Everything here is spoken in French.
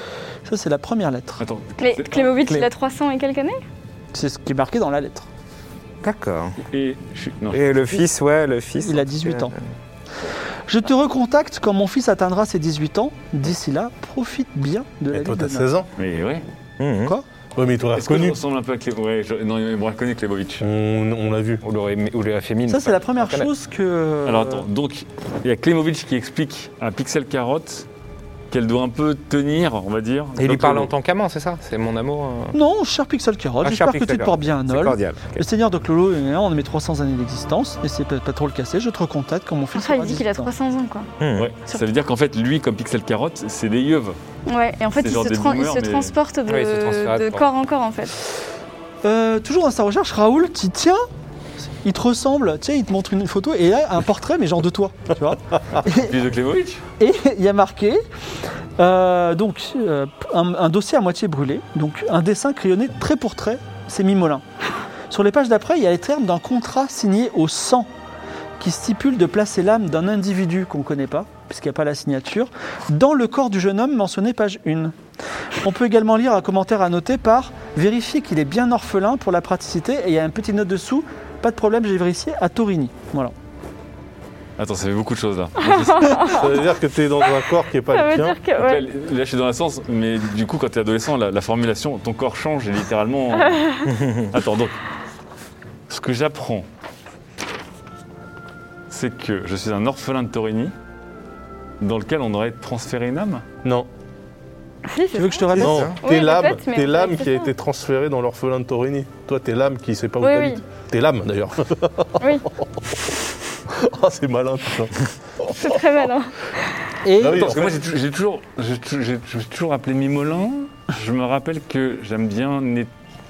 Ça, c'est la première lettre. Attends. Mais c'est- Clémovitch, Clé- il a 300 et quelques années C'est ce qui est marqué dans la lettre. D'accord. Et je suis- non. Et le fils, ouais, le fils. Il a 18 ans. Je te recontacte quand mon fils atteindra ses 18 ans. D'ici là, profite bien de la Et vie toi, de t'as Nol. 16 ans Mais ouais. Mhm. Ouais, mais il t'aurait Est-ce qu'on reconnu. ressemble un peu à Clé... Ouais, je- non, il me reconnaît Klebovic. On, on l'a vu. Ou le, ou le féminin. Ça, c'est la première chose que. Alors Euh, attends, donc il y a Klimovic qui explique à Pixel Carotte qu'elle doit un peu tenir, on va dire. Et il lui Donc, parle euh, en tant qu'amant, c'est ça C'est mon amour. euh, Non, cher Pixel Carotte, Ah, cher j'espère que tu Pixel te portes bien à C'est Nol. cordial. Le seigneur de Clolo, euh, on est mes 300 années d'existence. N'essaie pas, pas trop le casser. Je te recontacte quand mon fils Enfin, atteindra Ah, il dit qu'il a 18 ans. 300 ans, quoi. euh, Hmm. Ouais, ça veut dire qu'en fait, lui, comme Pixel Carotte, c'est des yeux. Ouais, et en fait, C'est il se, genre des tran- il boomers, se mais- Ah transporte de, Ouais, il se transfère de de- corps en corps, en fait. Euh, toujours dans sa recherche, Raoul, tu tiens. Il te ressemble, tiens, il te montre une photo et là un portrait mais genre de toi, tu vois. Fils de Klimovic Et il y a marqué euh, donc euh, un, un dossier à moitié brûlé, donc un dessin crayonné trait pour trait, c'est Mimolin. Sur les pages d'après, il y a les termes d'un contrat signé au sang qui stipule de placer l'âme d'un individu qu'on ne connaît pas, puisqu'il n'y a pas la signature, dans le corps du jeune homme mentionné page 1. On peut également lire un commentaire annoté par Vérifier qu'il est bien orphelin pour la praticité, et il y a une petite note dessous, pas de problème, j'ai vérifié, à Torini. Voilà. Attends, ça fait beaucoup de choses là. Moi, je sais- Ça veut dire que t'es dans un corps qui Ça est pas le veut tien. dire que. Donc Là, ouais. là, je suis dans la sens, mais du coup, quand t'es adolescent, la, la formulation, ton corps change et littéralement. Attends, donc, ce que j'apprends, c'est que je suis un orphelin de Torini, dans lequel on devrait transférer une âme. Non, Si, Tu c'est veux que je te répète non. Oui, T'es mais l'âme, peut-être, mais t'es l'âme peut-être qui a ça. été transférée dans l'orphelin de Torini. Toi, t'es l'âme qui sait pas où Oui, t'habites. T'es l'âme d'ailleurs. Oui, Ah, c'est malin tout ça. c'est très mal. hein. Et Non, mais Attends, parce en que moi, fait- j'ai tou- j'ai toujours, j'ai tou- j'ai- je me suis toujours appelé Mimolin. Je me rappelle que j'aime bien, net-